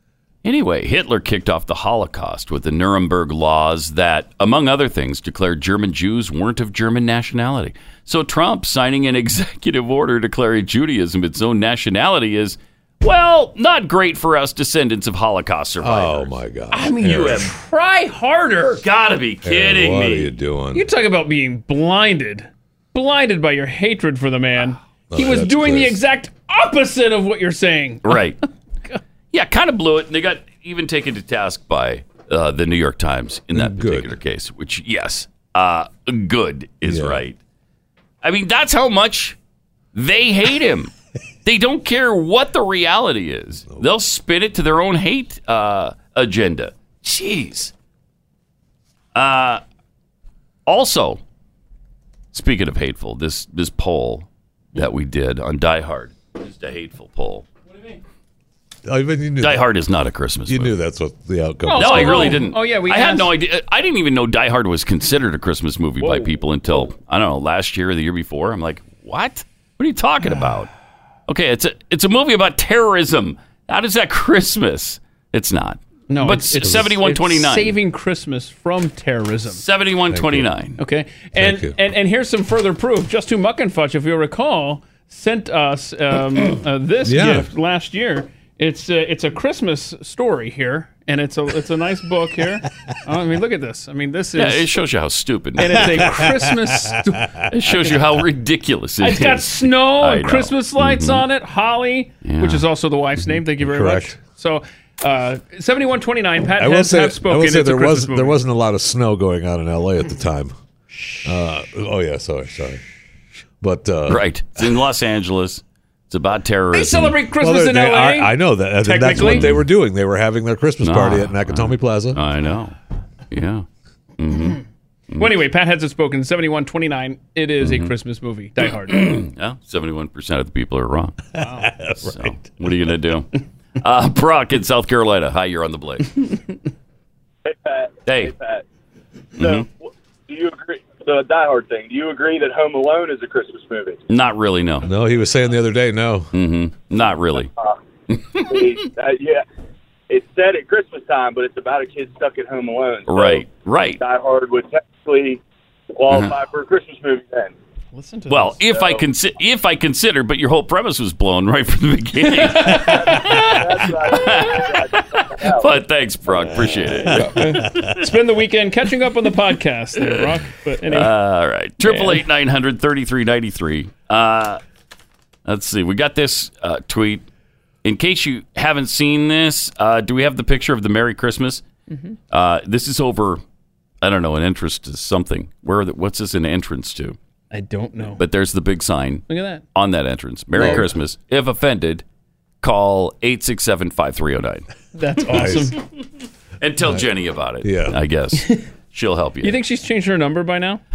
Anyway, Hitler kicked off the Holocaust with the Nuremberg laws that, among other things, declared German Jews weren't of German nationality. So Trump signing an executive order declaring Judaism its own nationality is, well, not great for us descendants of Holocaust survivors. Oh my God! I mean, you Aaron. have Try harder. gotta be kidding what me. are you doing? You talk about being blinded, blinded by your hatred for the man. he Oh, was that's doing the close. exact opposite of what you're saying. Right. yeah, kind of blew it. And they got even taken to task by uh, the New York Times in that particular case, which, yes, uh, good is right. I mean, that's how much they hate him. they don't care what the reality is, they'll spin it to their own hate uh, agenda. Jeez. Uh, also, speaking of hateful, this, this poll that we did on Die Hard, just a hateful poll. I mean, Oh, you knew Die Hard is not a Christmas You knew that's what the outcome no, was. I really didn't. Oh, yeah, we I had asked- no idea. I didn't even know Die Hard was considered a Christmas movie by people until I don't know last year or the year before. I'm like, what? What are you talking about? Okay, it's a it's a movie about terrorism. How does that Christmas? It's not. No, but it's- it's- seventy one it's twenty nine. Saving Christmas from terrorism. Seventy one twenty nine. Okay, and and and here's some further proof. Just to Muckenfudge, if you recall, sent us um, uh, this Yeah. gift last year. It's uh, it's a Christmas story here, and it's a it's a nice book here. I mean, look at this. I mean, this is Yeah, it shows you how stupid. and it's a Christmas. Sto- it shows you how ridiculous it it's got is. snow I and know. Mm-hmm. Christmas lights on it. Holly, Yeah. which is also the wife's name. Thank you very Correct. much. So, uh, seventy-one twenty-nine. Pat I will has say, have spoken. I will say It's a there Christmas was movie. there wasn't a lot of snow going on in L.A. at the time. Uh, oh yeah, sorry, sorry. But uh, right. It's in Los Angeles. It's about terrorism. They celebrate Christmas Well, in they- L.A. I, I know that. and That's Technically. what they were doing. They were having their Christmas No, party at Nakatomi Plaza. I know. Yeah. hmm Well, anyway, Pat has it spoken. Seventy-one twenty-nine. It is Mm-hmm. a Christmas movie. Die Hard. Yeah, seventy-one percent of the people are wrong. So, what are you gonna do? Uh, Brock in South Carolina. Hi, you're on the blade. Hey Pat. Hey. Pat. Mhm. Do you agree? The Die Hard thing. Do you agree that Home Alone is a Christmas movie? Not really. No. No, he was saying the other day. No. Mm-hmm. Not really. uh, yeah. It's set at Christmas time, but it's about a kid stuck at home alone. Right. Right. Die Hard would technically qualify for a Christmas movie then. Listen to Well, this. if I consider, if I consider, but your whole premise was blown right from the beginning. but thanks, Brock. Appreciate it. Spend the weekend catching up on the podcast, there, Brock. But anyway. Uh, All right, triple Man. eight nine hundred thirty three ninety three. Let's see. We got this uh, tweet. In case you haven't seen this, uh, do we have the picture of the Merry Christmas? Mhm. Uh, this is over. I don't know an entrance to something. Where? The, what's this an entrance to? I don't know. But there's the big sign. Look at that. On that entrance. Merry Love. Christmas. If offended, call 867 5309. That's awesome. And tell Jenny about it. Yeah. I guess. She'll help you. You think she's changed her number by now?